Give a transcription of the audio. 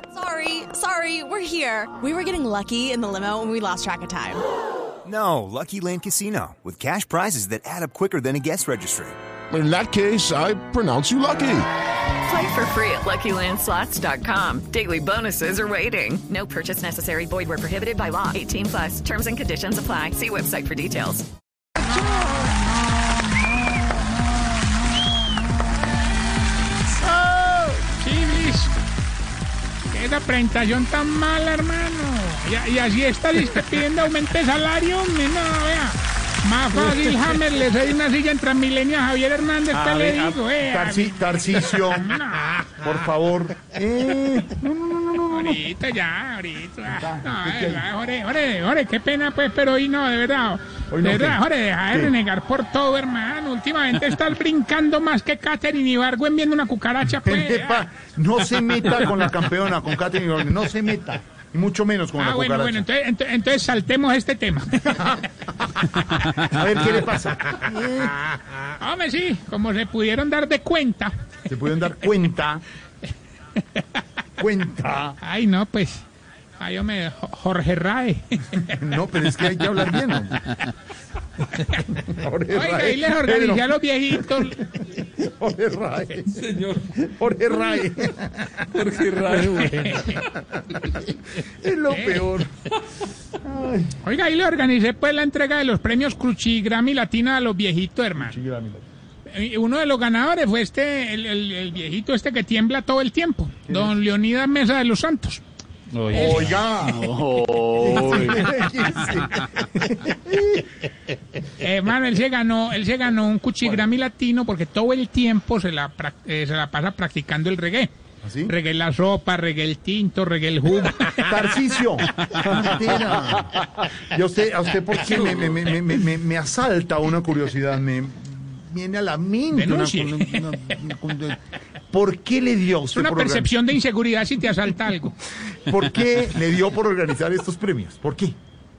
Sorry, sorry, we're here. We were getting lucky in the limo and we lost track of time. No, Lucky Land Casino, with cash prizes that add up quicker than a guest registry. In that case, I pronounce you lucky. Play for free at LuckyLandSlots.com. Daily bonuses are waiting. No purchase necessary. Void where prohibited by law. 18 plus. Terms and conditions apply. See website for details. ¡Oh! ¡Qué ¡Qué esa presentación tan mala, hermano! Y, y así está lista pidiendo aumente salario, hombre, no, vea. Más fácil, Hammer, le doy una silla en Transmilenio a Javier Hernández, ¿qué le digo? Eh, Tarci- Tarcisio, por favor. Eh, Ahorita ya, ahorita. No, de verdad, Jorge, Jorge, Jorge, qué pena, pues, pero hoy no, de verdad. Hoy no, de verdad, ¿qué? Jorge, deja de renegar por todo, hermano. Últimamente estás brincando más que Katherine Ibargüen viendo una cucaracha, pues. Pepa, no se meta con la campeona, con Katherine Ibargüen, no se meta. Y mucho menos con Ah, la bueno, cucaracha. bueno, entonces, ento- entonces saltemos este tema. A ver qué le pasa. Ah, Hombre, sí, como se pudieron dar de cuenta. Se pueden dar cuenta. Cuenta. Ay, no, pues. Ay, hombre, Jo- Jorge Rae. No, pero es que hay que hablar bien. hombre. Jorge Oiga, ahí Rae, les Pedro, organizé a los viejitos. Jorge Rae. Señor Jorge Rae. Jorge Raúl. Es lo peor. Oiga, ahí le organicé pues la entrega de los premios Cruci Grammy Latina a los viejitos, hermano. Y Uno de los ganadores fue este, el, el- el viejito este que tiembla todo el tiempo, don Leonidas Mesa de los Santos. Oiga. Eh, Hermano, él se ganó, él se ganó un cuchigrami latino porque todo el tiempo se la, prac- eh, se la pasa practicando el reggae. ¿Así? Reggae la sopa, reggae el tinto, reggae el jugo. Este Tarcicio. Y a usted, a usted porque me, me, me, me, me, me asalta una curiosidad, me viene a la mente. Una, Denuncie. una- una- una- ¿Por qué le dio a Es usted una por, organi- percepción de inseguridad si te asalta algo. ¿Por qué le dio por organizar estos premios? ¿Por qué?